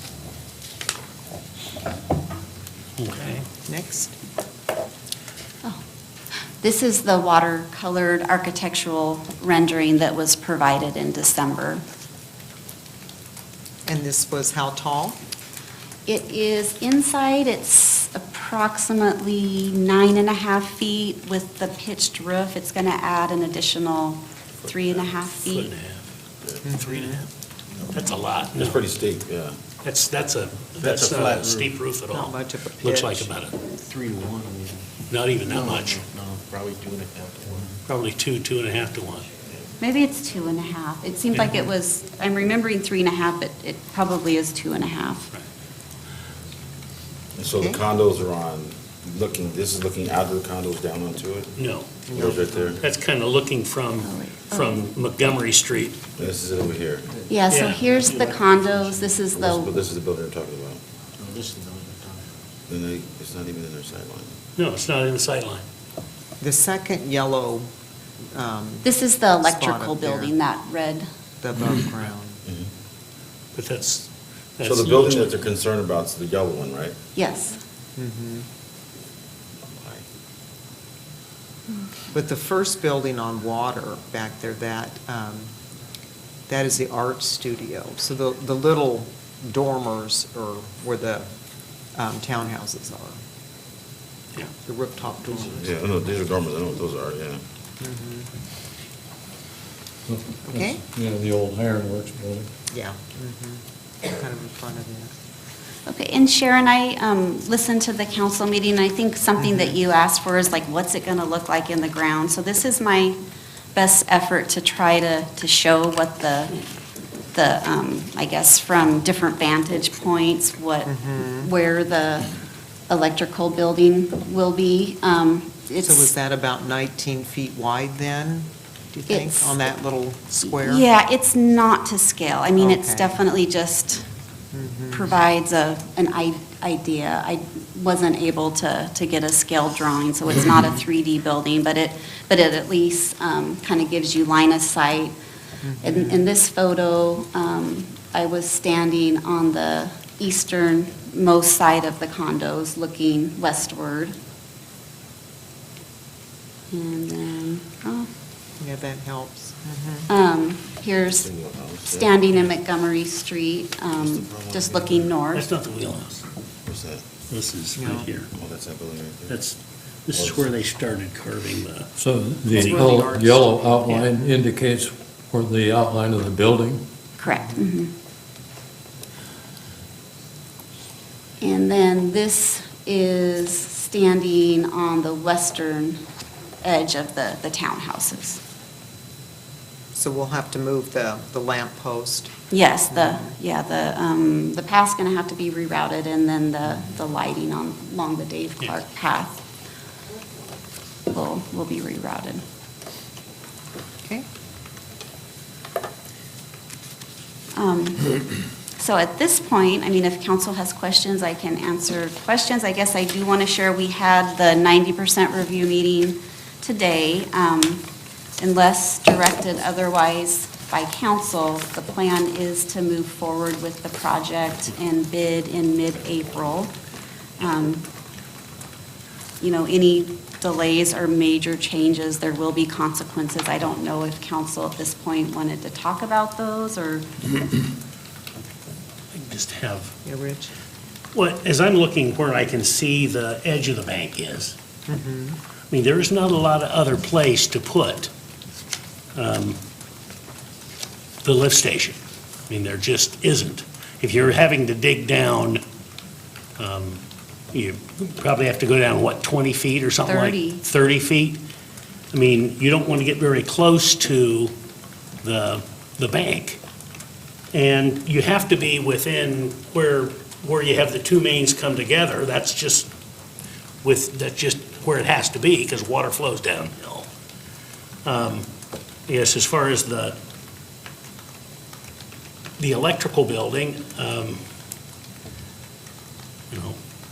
Okay, Okay. next. This is the watercolored architectural rendering that was provided in December. And this was how tall? It is inside, it's approximately nine and a half feet with the pitched roof. It's going to add an additional three and a half Foot and feet. a half, uh, three Mm-hmm. and a half. That's a lot. It's pretty steep, yeah. That's, that's a, a that's flat not a roof. steep roof at Not all. much of a pitch. Looks like about a, Three to one, maybe. not even No, that much, No, probably two and a half to one. probably two, two and a half to one. Maybe it's two and a half. It seemed like it was, I'm remembering three and a half, but it probably is two and a half. And so the Okay. condos are on, looking, this is looking out of the condos down onto it? No, Those right there? that's kind of looking from, Oh, from Montgomery Street. This is it over here. Yeah, so Yeah. here's the condos, this is This- But the, this is the building we're talking about. No, this is the one you're talking Then they, it's not even in their sideline. No, it's not in the sight line. The second yellow, um, this is the Spot up electrical there. building, that red. the Mm-hmm. above ground. But that's, that's. So the building that they're concerned about is the yellow one, right? Yes, Mhm. But the first building on water back there, that, um, that is the art studio. So the, the little dormers are where the um, townhouses are, Yeah. the rooftop dormers. Mm-hmm. Yeah, I know, these are dormers, I know what those are, yeah. Mhm. Okay. Yeah, the old ironworks building. Yeah. mhm. Kind of in front of that. okay, and Sharon, I um, listened to the council meeting, and I think something Mm-hmm. that you asked for is like, what's it gonna look like in the ground? So this is my best effort to try to, to show what the, the, um, I guess, from different vantage points, what, Mm-hmm. where the electrical building will be. Um, So It's was that about 19 feet wide then, do you think, It's- on that little square? Yeah, it's not to scale. I mean, it's Okay. Mm-hmm. definitely just provides a, an i- idea. I wasn't able to, to get a scale drawing, so it's not a 3D building, but it, but it at least kind of gives you line of sight. Mm-hmm. In, in this photo, um, I was standing on the easternmost side of the condos, looking westward. And then, oh, Yeah, that helps. Mhm. um, here's Single house, yeah. standing in Montgomery Street, um, just looking That's north. not the wheelhouse. What's that? This is No. right here. Oh, that's that building right there. That's, this is where they started carving the, So That's the where the yellow- arts- yellow outline indicates where the outline of the building. Correct. mhm. And then this is standing on the western edge of the, the townhouses. So we'll have to move the, the lamp post. Yes, the, yeah, the, um, the path's gonna have to be rerouted, and then the, the lighting on, along the Dave Clark path will, will be rerouted. Okay. Um, So at this point, I mean, if council has questions, I can answer questions. I guess I do want to share, we had the 90% review meeting today. Um, Unless directed otherwise by council, the plan is to move forward with the project and bid in mid-April. Um, You know, any delays or major changes, there will be consequences. I don't know if council at this point wanted to talk about those or I just have Yeah, Rich? Well, as I'm looking where I can see the edge of the bank is, I mean, there is not a lot of other place to put um, the lift station. I mean, there just isn't. If you're having to dig down, um, you probably have to go down, what, 20 feet or something like? 30. 30 feet? I mean, you don't want to get very close to the, the bank. And you have to be within where, where you have the two mains come together, that's just with, that's just where it has to be, because water flows downhill. Um, Yes, as far as the, the electrical building, um, you know,